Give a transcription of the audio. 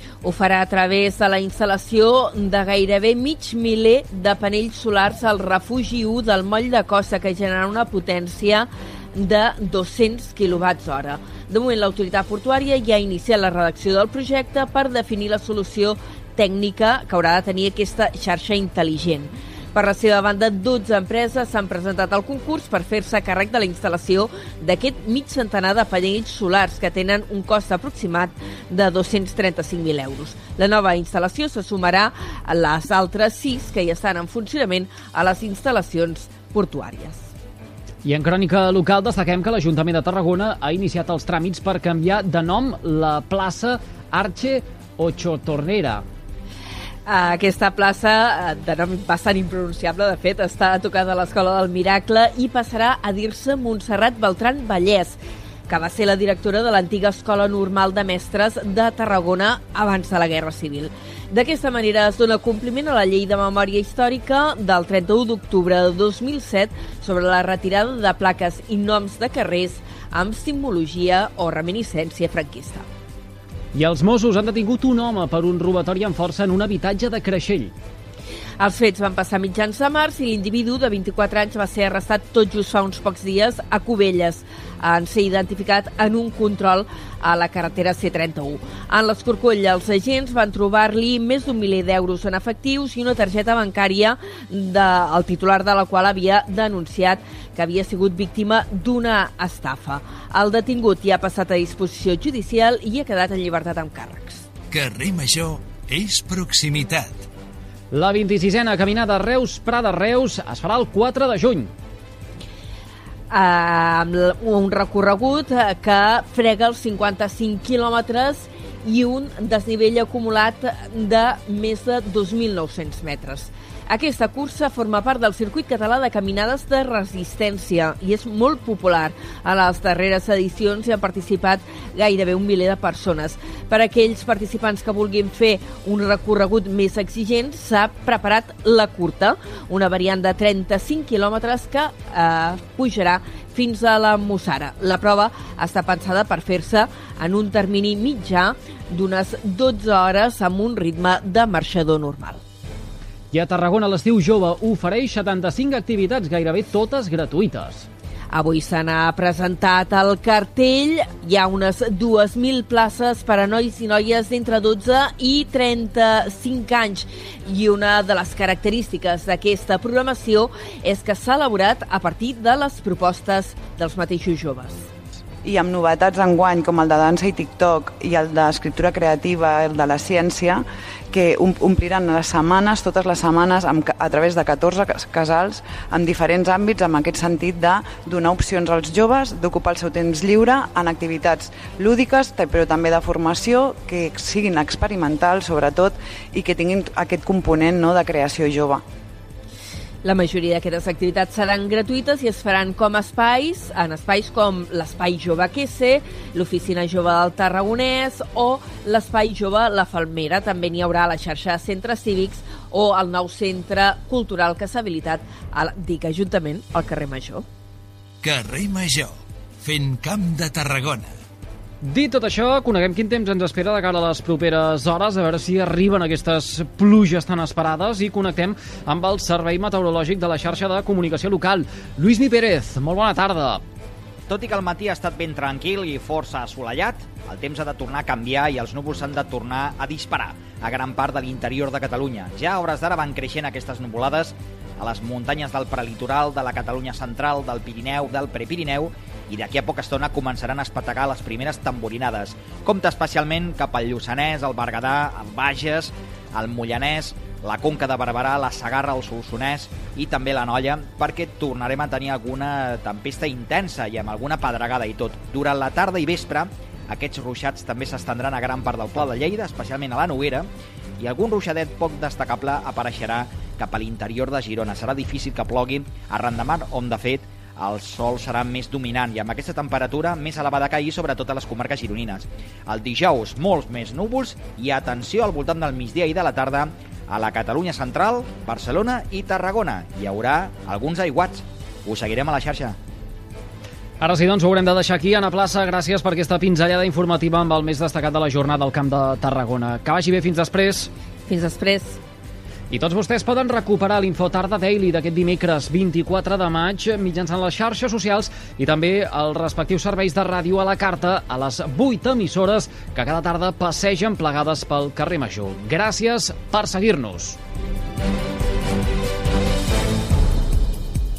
Ho farà a través de la instal·lació de gairebé mig miler de panells solars al refugi 1 del moll de Costa, que generarà una potència de 200 kWh. De moment, l'autoritat portuària ja ha iniciat la redacció del projecte per definir la solució tècnica que haurà de tenir aquesta xarxa intel·ligent. Per la seva banda, 12 empreses s'han presentat al concurs per fer-se càrrec de la instal·lació d'aquest mig centenar de panells solars que tenen un cost aproximat de 235.000 euros. La nova instal·lació se sumarà a les altres sis que ja estan en funcionament a les instal·lacions portuàries. I en crònica local destaquem que l'Ajuntament de Tarragona ha iniciat els tràmits per canviar de nom la plaça Arche Ochotornera aquesta plaça, eh, de nom bastant impronunciable, de fet, està tocada a l'Escola del Miracle i passarà a dir-se Montserrat Beltran Vallès, que va ser la directora de l'antiga Escola Normal de Mestres de Tarragona abans de la Guerra Civil. D'aquesta manera es dona compliment a la llei de memòria històrica del 31 d'octubre de 2007 sobre la retirada de plaques i noms de carrers amb simbologia o reminiscència franquista. I els Mossos han detingut un home per un robatori amb força en un habitatge de Creixell. Els fets van passar mitjans de març i l'individu de 24 anys va ser arrestat tot just fa uns pocs dies a Cubelles, en ser identificat en un control a la carretera C31. En l'escorcoll, els agents van trobar-li més d'un miler d'euros en efectius i una targeta bancària del titular de la qual havia denunciat que havia sigut víctima d'una estafa. El detingut ja ha passat a disposició judicial i ha quedat en llibertat amb càrrecs. Carrer Major és proximitat. La 26a caminada Reus-Prada-Reus es farà el 4 de juny. Uh, un recorregut que frega els 55 quilòmetres i un desnivell acumulat de més de 2.900 metres. Aquesta cursa forma part del circuit català de caminades de resistència i és molt popular. A les darreres edicions hi han participat gairebé un miler de persones. Per a aquells participants que vulguin fer un recorregut més exigent, s'ha preparat la curta, una variant de 35 quilòmetres que eh, pujarà fins a la Mussara. La prova està pensada per fer-se en un termini mitjà d'unes 12 hores amb un ritme de marxador normal. I a Tarragona l'estiu jove ofereix 75 activitats, gairebé totes gratuïtes. Avui se n'ha presentat el cartell. Hi ha unes 2.000 places per a nois i noies d'entre 12 i 35 anys. I una de les característiques d'aquesta programació és que s'ha elaborat a partir de les propostes dels mateixos joves i amb novetats enguany com el de dansa i TikTok i el d'escriptura creativa, el de la ciència, que ompliran les setmanes, totes les setmanes, amb, a través de 14 casals en diferents àmbits, amb aquest sentit de donar opcions als joves, d'ocupar el seu temps lliure en activitats lúdiques, però també de formació, que siguin experimentals, sobretot, i que tinguin aquest component no, de creació jove. La majoria d'aquestes activitats seran gratuïtes i es faran com espais, en espais com l'Espai Jove Quese, l'Oficina Jove del Tarragonès o l'Espai Jove La Falmera. També n'hi haurà a la xarxa de centres cívics o el nou centre cultural que s'ha habilitat al DIC Ajuntament al carrer Major. Carrer Major, fent camp de Tarragona. Dit tot això, coneguem quin temps ens espera de cara a les properes hores, a veure si arriben aquestes pluges tan esperades i connectem amb el Servei Meteorològic de la xarxa de comunicació local. Lluís Mi Pérez, molt bona tarda. Tot i que el matí ha estat ben tranquil i força assolellat, el temps ha de tornar a canviar i els núvols s'han de tornar a disparar a gran part de l'interior de Catalunya. Ja a hores d'ara van creixent aquestes nuvolades a les muntanyes del prelitoral, de la Catalunya central, del Pirineu, del Prepirineu, i d'aquí a poca estona començaran a espetegar les primeres tamborinades. Compte especialment cap al Lluçanès, el Berguedà, el Bages, el Mollanès, la Conca de Barberà, la Sagarra, el Solsonès i també la Nolla, perquè tornarem a tenir alguna tempesta intensa i amb alguna pedregada i tot. Durant la tarda i vespre, aquests ruixats també s'estendran a gran part del Pla de Lleida, especialment a la Noguera, i algun ruixadet poc destacable apareixerà cap a l'interior de Girona. Serà difícil que plogui arran de mar, on de fet el sol serà més dominant i amb aquesta temperatura més elevada que ahir, sobretot a les comarques gironines. El dijous, molts més núvols i atenció al voltant del migdia i de la tarda a la Catalunya central, Barcelona i Tarragona. Hi haurà alguns aiguats. Us seguirem a la xarxa. Ara sí, doncs ho haurem de deixar aquí. Anna Plaça, gràcies per aquesta pinzellada informativa amb el més destacat de la jornada al Camp de Tarragona. Que vagi bé fins després. Fins després. I tots vostès poden recuperar l'Infotarda Daily d'aquest dimecres 24 de maig mitjançant les xarxes socials i també els respectius serveis de ràdio a la carta a les 8 emissores que cada tarda passegen plegades pel carrer Major. Gràcies per seguir-nos.